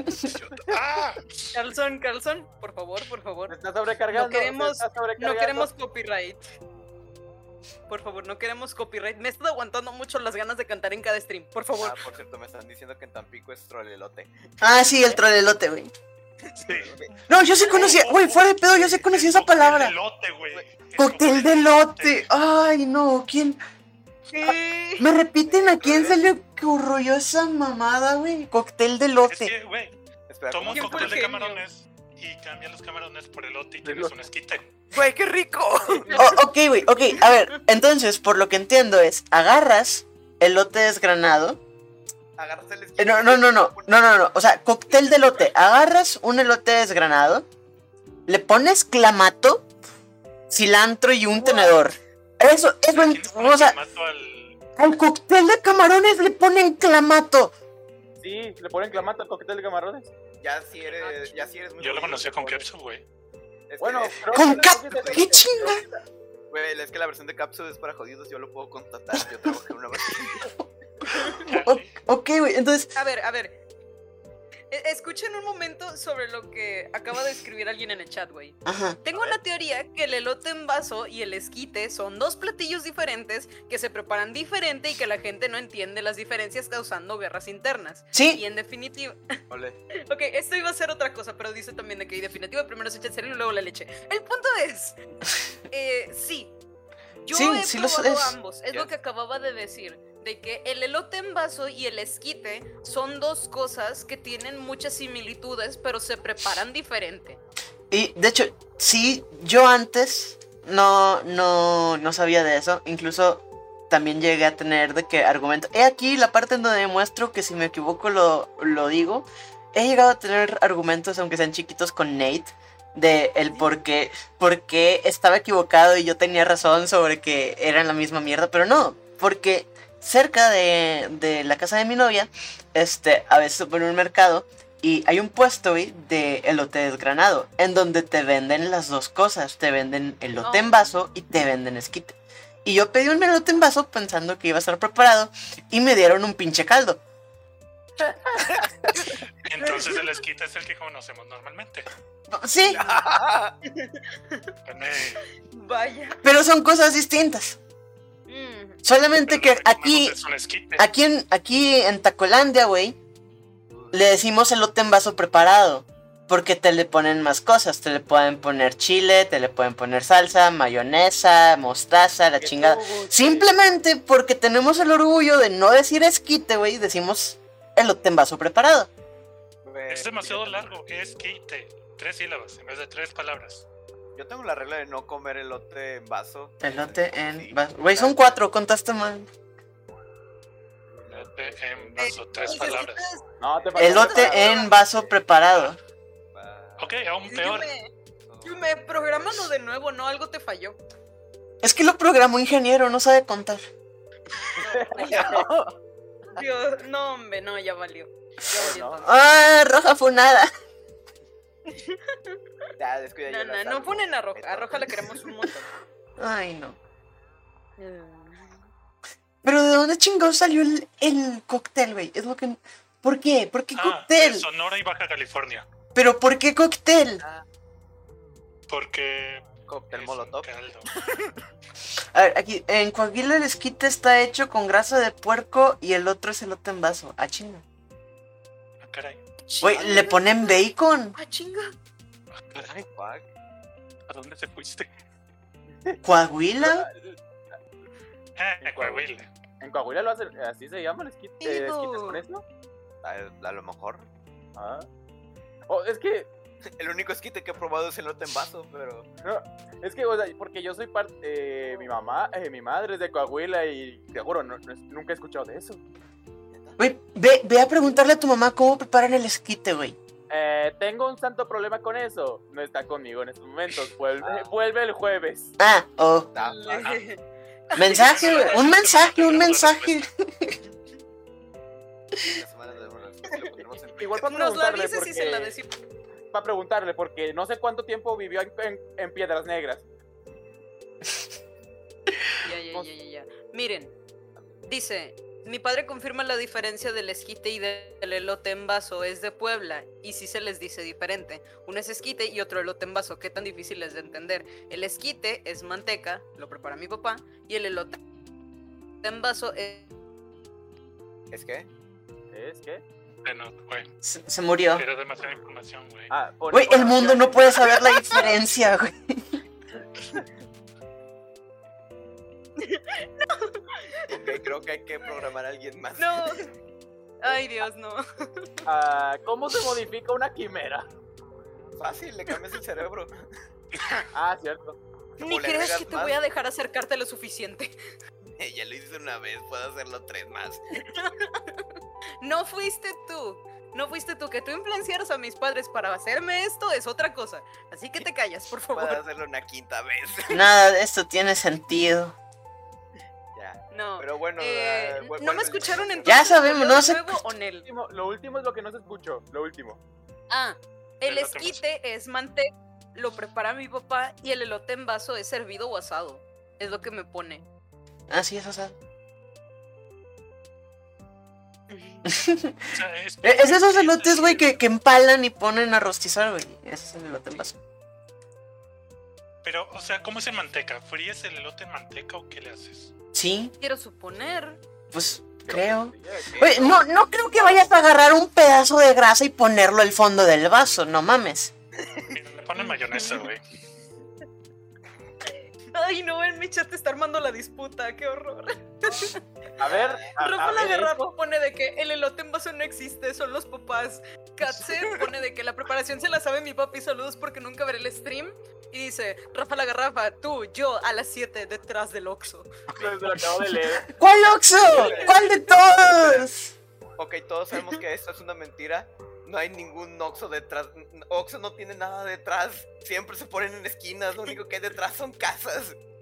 Ah, Calzón, calzón, por favor, por favor. Se está sobrecargando. No queremos- se está sobrecargando. No queremos copyright. Por favor, no queremos copyright. Me he estado aguantando mucho las ganas de cantar en cada stream. Por favor. Ah, por cierto, me están diciendo que en Tampico es trolelote. Ah, sí, Eh. el trolelote, güey. sí. No, yo sí conocía, Eh, güey, fuera de pedo, yo sí conocía esa palabra. Elote, güey. Cóctel de lote. Ay, no, ¿quién? Sí. ¿Me repiten a quién se le ocurrió esa mamada, güey? Cóctel de Es lote. que, güey, Espera, toma un ¿Quién fue cóctel el de genio? camarones y cambia los camarones por elote y tienes Elote. un esquite. ¡Güey, qué rico! O- ok, güey, ok. A ver, entonces, por lo que entiendo es, agarras elote desgranado. Agarraste el Eh, No, no, no, no, no, no, no. O sea, cóctel de elote. Agarras un elote desgranado, le pones clamato, cilantro y un tenedor. Eso, eso, en- o sea, Mato al. al cóctel de camarones le ponen clamato. Sí, le ponen clamato al coquetel de camarones. Ya si eres, ya si eres muy Yo lo jodido, conocía con cabrón. ketchup, güey. Es Bueno, que- creo Con que- cap- creo que- ¡Qué chinga! Güey, es que la versión de Capsule es para jodidos, yo lo puedo constatar. Yo trabajé una vez. Oh. Ok, güey, entonces, A ver, a ver. E- Escuchen un momento sobre lo que acaba de escribir alguien en el chat, güey. ajá. Tengo una teoría que el elote en vaso y el esquite son dos platillos diferentes que se preparan diferente y que la gente no entiende las diferencias causando guerras internas. Y Sí, en definitiva, Ole. ok, esto iba a ser otra cosa, pero dice también de que en definitiva primero se echa el cereal y luego la leche. El punto es, eh, sí, yo Sí, he sí lo probado es. ambos, es lo Ya. que acababa de decir, de que el elote en vaso y el esquite son dos cosas que tienen muchas similitudes, pero se preparan diferente. y de hecho, sí, yo antes no, no, no sabía de eso. Incluso también llegué a tener de que argumento. He aquí la parte en donde demuestro que si me equivoco lo, lo digo. He llegado a tener argumentos, aunque sean chiquitos, con Nate. De el por qué, por qué estaba equivocado y yo tenía razón sobre que eran la misma mierda. Pero no, porque cerca de, de la casa de mi novia, este, a veces supermercado, Y hay un puesto, güey, de elote desgranado, en donde te venden las dos cosas. Te venden elote Oh. en vaso y te venden esquite. Y yo pedí un elote en vaso pensando que iba a estar preparado y me dieron un pinche caldo. Entonces el esquite es el que conocemos normalmente. Sí, Eh, Vaya. pero son cosas distintas. Mm, Solamente pero que lo que aquí, comemos Es un esquite. aquí en, aquí en Tacolandia, güey, le decimos elote en vaso preparado. Porque te le ponen más cosas. Te le pueden poner chile, te le pueden poner salsa, mayonesa, mostaza, la chingada. Simplemente porque tenemos el orgullo de no decir esquite, güey, decimos elote en vaso preparado. Es demasiado largo. Esquite. Tres sílabas en vez de tres palabras. Yo tengo la regla de no comer elote en vaso. Elote Sí, en vaso. Güey, claro. son cuatro, contaste mal. Elote En vaso, Eh, tres Oye, si palabras. ustedes- No, te faltó Elote palabra. en vaso preparado. Va- Ok, aún eh, yo peor. me, yo me programalo de nuevo, ¿no? Algo te falló. Es que lo programó ingeniero, no sabe contar. Dios, no, hombre, no, ya valió. Ya valió No, entonces. ¡Ah, roja funada! Ya, descuida, yo No, no, la no salvo. ponen a Roja. A Roja la queremos un montón. Ay, no. Pero ¿de dónde chingados salió el, el cóctel, güey? Es lo que... ¿Por qué? ¿Por qué Ah, de cóctel? Sonora y Baja California. ¿Pero por qué cóctel? Porque. Cóctel es un molotov. caldo. A ver, aquí, en Coahuila el esquite está hecho con grasa de puerco y el otro es elote en vaso. Ah, chinga. Ah, caray. Güey, le ponen bacon. Ah, chinga. Ah, caray. Ay, fuck. ¿A dónde te fuiste? Coahuila. Ah, a Coahuila. En Coahuila lo hacen, así se llama el esquite. eh, Ew. ¿Esquites con eso? A, a lo mejor. Ah. Oh, es que El único esquite que he probado es elote en vaso, pero. No, es que, o sea, porque yo soy parte. eh, mi mamá, eh, mi madre es de Coahuila y te juro, no, no es- nunca he escuchado de eso. Güey, ve, ve a preguntarle a tu mamá cómo preparan el esquite, güey. Eh, tengo un santo problema con eso. No está conmigo en estos momentos. Vuelve, Ah. vuelve el jueves. Ah, oh. Ah, fuck. Mensaje, güey. Un mensaje, un mensaje. La semana de una respuesta lo pondremos en Igual Twitter. para Nos la preguntarle, dices y se la porque, decimos. para preguntarle, porque no sé cuánto tiempo vivió en, en- en Piedras Negras. Ya, ya, ya, ya, ya. Miren, dice, mi padre confirma la diferencia del esquite y del elote en vaso, es de Puebla, y sí se les dice diferente. Uno es esquite y otro elote en vaso, qué tan difícil es de entender. El esquite es manteca, lo prepara mi papá, y el elote en vaso es... ¿Es que? ¿Es que? Bueno, güey. Se, se murió. Era demasiada información, güey. Ah, por Güey, el mundo información. no puede saber la diferencia, güey. Ok, creo que hay que programar a alguien más. No. Ay, Dios, no. Ah, ¿Cómo se modifica una quimera? Fácil, le cambias el cerebro. Ah, cierto. Ni le creas agregas que te más. voy a dejar acercarte lo suficiente. Eh, ya lo hice una vez, puedo hacerlo tres más. No fuiste tú. No fuiste tú. Que tú influenciaras a mis padres para hacerme esto es otra cosa. Así que te callas, por favor. Puedo hacerlo una quinta vez. Nada de esto tiene sentido. ya. No. Pero bueno, Eh, eh, vu- no me vuelve- escucharon entonces. Ya sabemos, no ¿volvió de se- nuevo o Nel? Último- Lo último es lo que no se escuchó. Lo último. Ah, el El elote en esquite es manteca, lo prepara mi papá y el elote en vaso es servido o asado. Es lo que me pone. Así es, o sea. O sea, es- E- Es esos elotes, güey, que, que empalan y ponen a rostizar, güey. Ese es el elote en vaso. Pero, o sea, ¿cómo es en manteca? ¿Fríes el elote en manteca o qué le haces? Sí, Quiero suponer. pues creo. Sí, es que- Güey, no, no creo que vayas a agarrar un pedazo de grasa y ponerlo al fondo del vaso, no mames. Mira, le ponen mayonesa, güey. Ay, no, en mi chat está armando la disputa. Qué horror. A ver, a, a Rafa ver, Guerrero pone de que el elote en vaso no existe, son los papás. Katze pone de que la preparación se la sabe mi papi, saludos porque nunca veré el stream. Y dice, Rafa la garrafa, tú, yo, a las 7 detrás del Oxxo. se lo acabo de leer. ¿Cuál Oxo? ¿Cuál de todos? Ok, todos sabemos que esto es una mentira. No hay ningún Oxxo detrás. Oxxo no tiene nada detrás. Siempre se ponen en esquinas. Lo único que hay detrás son casas.